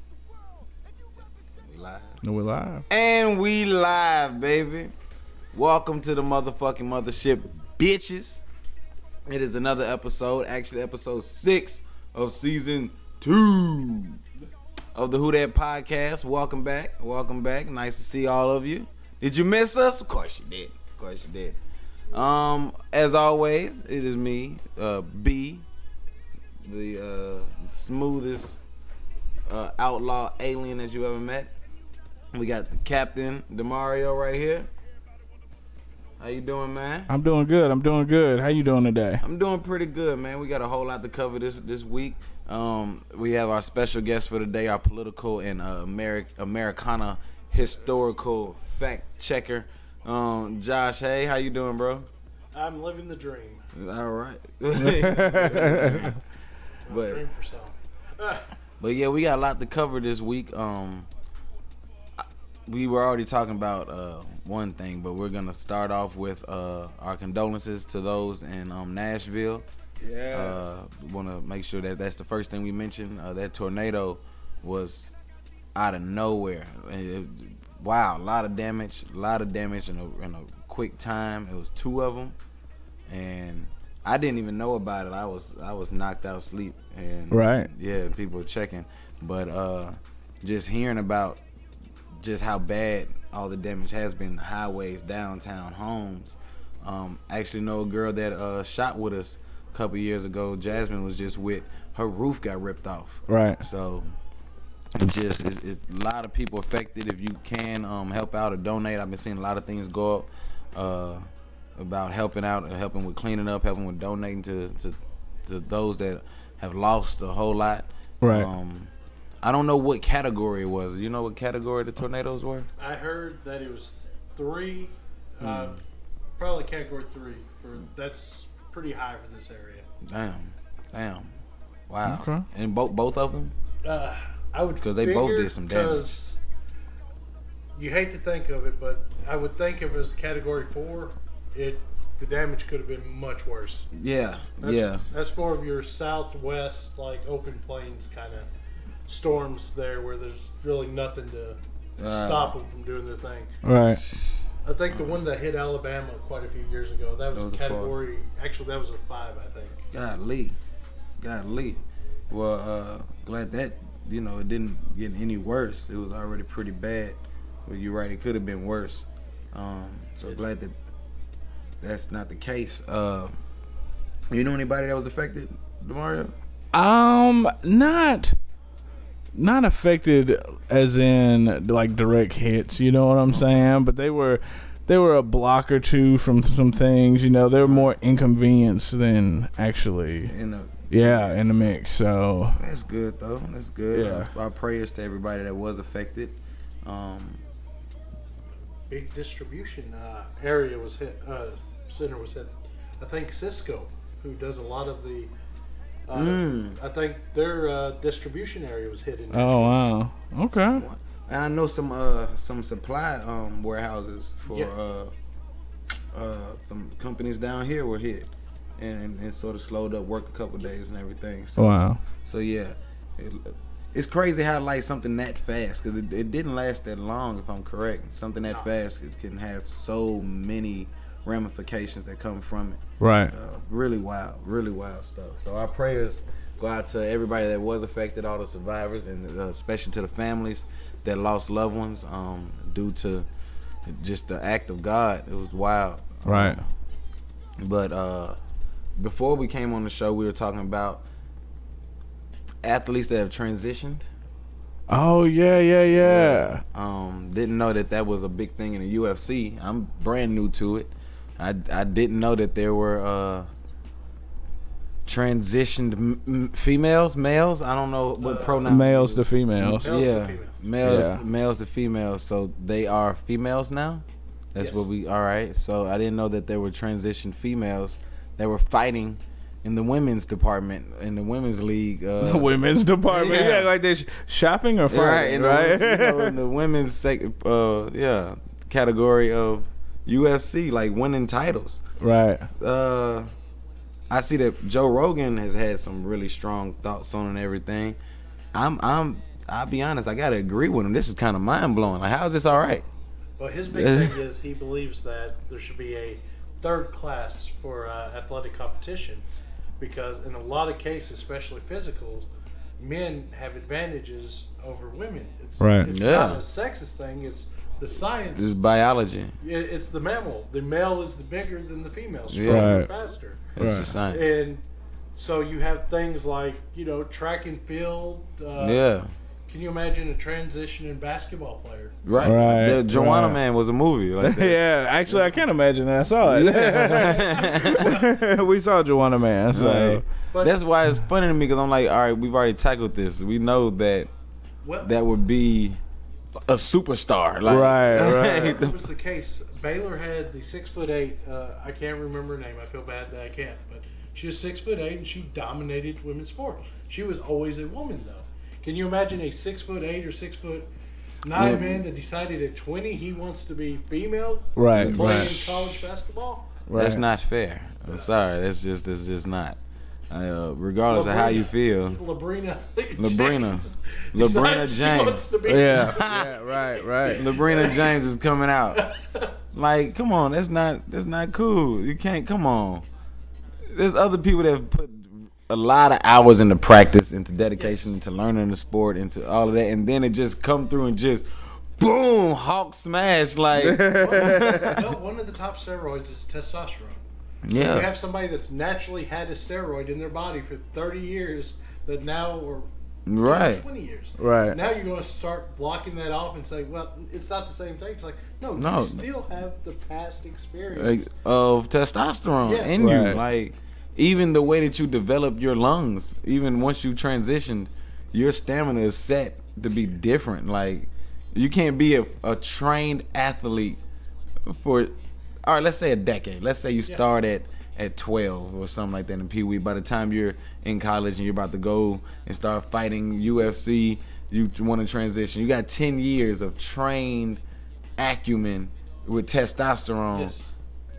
No, we're live. And we live, baby. Welcome to the motherfucking mothership, bitches. It is another episode, actually episode six of season two of the Who That podcast. Welcome back, welcome back. Nice to see all of you. Did you miss us? Of course you did. Of course you did. Um, as always, it is me, uh, B, the uh, smoothest uh, outlaw alien that you ever met. We got the Captain Demario right here. How you doing, man? I'm doing good. I'm doing good. How you doing today? I'm doing pretty good, man. We got a whole lot to cover this this week. Um, we have our special guest for today, our political and uh, Ameri- Americana historical fact checker, um, Josh. Hey, how you doing, bro? I'm living the dream. All right. but Well, dream for some. But yeah, we got a lot to cover this week. Um, I- we were already talking about uh, one thing, but we're gonna start off with uh, our condolences to those in um, Nashville. Yeah. Uh, Want to make sure that that's the first thing we mentioned. Uh, that tornado was out of nowhere. And it- wow, a lot of damage, a lot of damage in a, in a quick time. It was two of them, and I didn't even know about it. I was I was knocked out sleep, and Right. yeah, people were checking, but uh, just hearing about just how bad all the damage has been highways downtown homes um actually know a girl that uh shot with us a couple years ago jasmine was just with her roof got ripped off Right. so it just it's, it's a lot of people affected if you can um help out or donate i've been seeing a lot of things go up uh about helping out and helping with cleaning up helping with donating to to, to those that have lost a whole lot Right. um I don't know what category it was. You know what category the tornadoes were? I heard that it was three, uh, Hmm. probably category three. For that's pretty high for this area. Damn, damn, wow. Okay. And both both of them. Uh, I would 'Cause they both did some damage. 'cause You hate to think of it, but I would think if it was category four, it the damage could have been much worse. Yeah, That's, yeah, That's more of your southwest, like open plains kind of storms there, where there's really nothing to Uh, stop them from doing their thing. Right. I think the one that hit Alabama quite a few years ago. That was, That was a a category. Actually, that was a five, I think. Golly, golly. Well, uh, glad that you know it didn't get any worse. It was already pretty bad. But you're right, it could have been worse. Um, so glad that that's not the case. Uh, you know anybody that was affected, Demario? Um, not not affected as in like direct hits. You know what I'm saying? But they were they were a block or two from some things. You know, they were more inconvenienced than actually. In the Yeah, in the mix. So That's good though. That's good. Uh, Yeah. Our, our prayers to everybody that was affected. Um, Big distribution uh, area was hit. Uh, center was hit. I think Cisco, who does a lot of the. Uh, Mm. I think their uh, distribution area was hit in. oh wow. Okay. and I know some uh some supply um warehouses for Yeah. uh uh some companies down here were hit, and and, and sort of slowed up work a couple days and everything. So Wow. so yeah, it, it's crazy how like something that fast because it, it didn't last that long if I'm correct. Something that fast it can have so many ramifications that come from it. Right. uh, really wild, really wild stuff. So our prayers go out to everybody that was affected, all the survivors, and uh, especially to the families that lost loved ones um, due to just the act of God. It was wild. Right. But uh, before we came on the show, we were talking about athletes that have transitioned. Oh yeah, yeah, yeah. Um, didn't know that that was a big thing in the UFC. I'm brand new to it. I, I didn't know that there were uh, transitioned m- m- females, males. I don't know what pronoun. Males to females. Males to yeah, females. male Yeah. males to females. So they are females now. That's Yes. what we. All right. So I didn't know that there were transition females that were fighting in the women's department in the women's league. Uh, The women's department. Yeah. Yeah, like they sh- shopping or right, fighting, in right? The, you know, in the women's sec- uh, yeah category of UFC, like winning titles. right. uh, I see that Joe Rogan has had some really strong thoughts on it and everything. I'm, I'm, I'll be honest. I gotta agree with him. This is kind of mind blowing. Like, how is this all right? Well, his big thing is he believes that there should be a third class for uh, athletic competition because, in a lot of cases, especially physicals, men have advantages over women. It's, Right. It's Yeah. not a sexist thing. It's the science. This is biology. It- It's the mammal. The male is the bigger than the female, Yeah. stronger, Right. faster. It's Right. just science. And so you have things like you know track and field. Uh, yeah, Can you imagine a transition in basketball player? right. Right, The Joanna right. Man was a movie. Like that. Yeah, actually, I can't imagine that. I saw it. we saw Joanna Man. So Right. That's why it's funny to me because I'm like, all right, we've already tackled this. We know that Well, that would be a superstar. Like, Right, It right. was the case. Baylor had the six foot eight. Uh, I can't remember her name. I feel bad that I can't. But she was six foot eight, and she dominated women's sport. She was always a woman, though. Can you imagine a six foot eight or six foot nine Yeah. man that decided at twenty he wants to be female Right, playing right. college basketball? right. That's not fair. I'm sorry. That's just that's just not. Uh, regardless of how you Labrina. feel, Labrina. Labrina. James Labrina decided she James. wants to be- Yeah, yeah, right, right. LeBrina James is coming out. Like, come on, that's not that's not cool. You can't come on. There's other people that have put a lot of hours into practice, into dedication, into learning the sport, into all of that, and then it just come through and just boom, Hawk smash. Like, no, one of the top steroids is testosterone. You yeah, have somebody that's naturally had a steroid in their body for 30 years that now or right. 20 years. Right. Now you're going to start blocking that off and say, well, it's not the same thing. It's like, no, No. you still have the past like, experience. of testosterone Yeah. in you. Right. Like even the way that you develop your lungs, even once you transitioned, your stamina is set to be different. Like you can't be a, a trained athlete for all right, let's say a decade. Let's say you start at at 12 or something like that in Pee Wee. By the time you're in college and you're about to go and start fighting UFC, you want to transition. You got 10 years of trained acumen with testosterone Yes.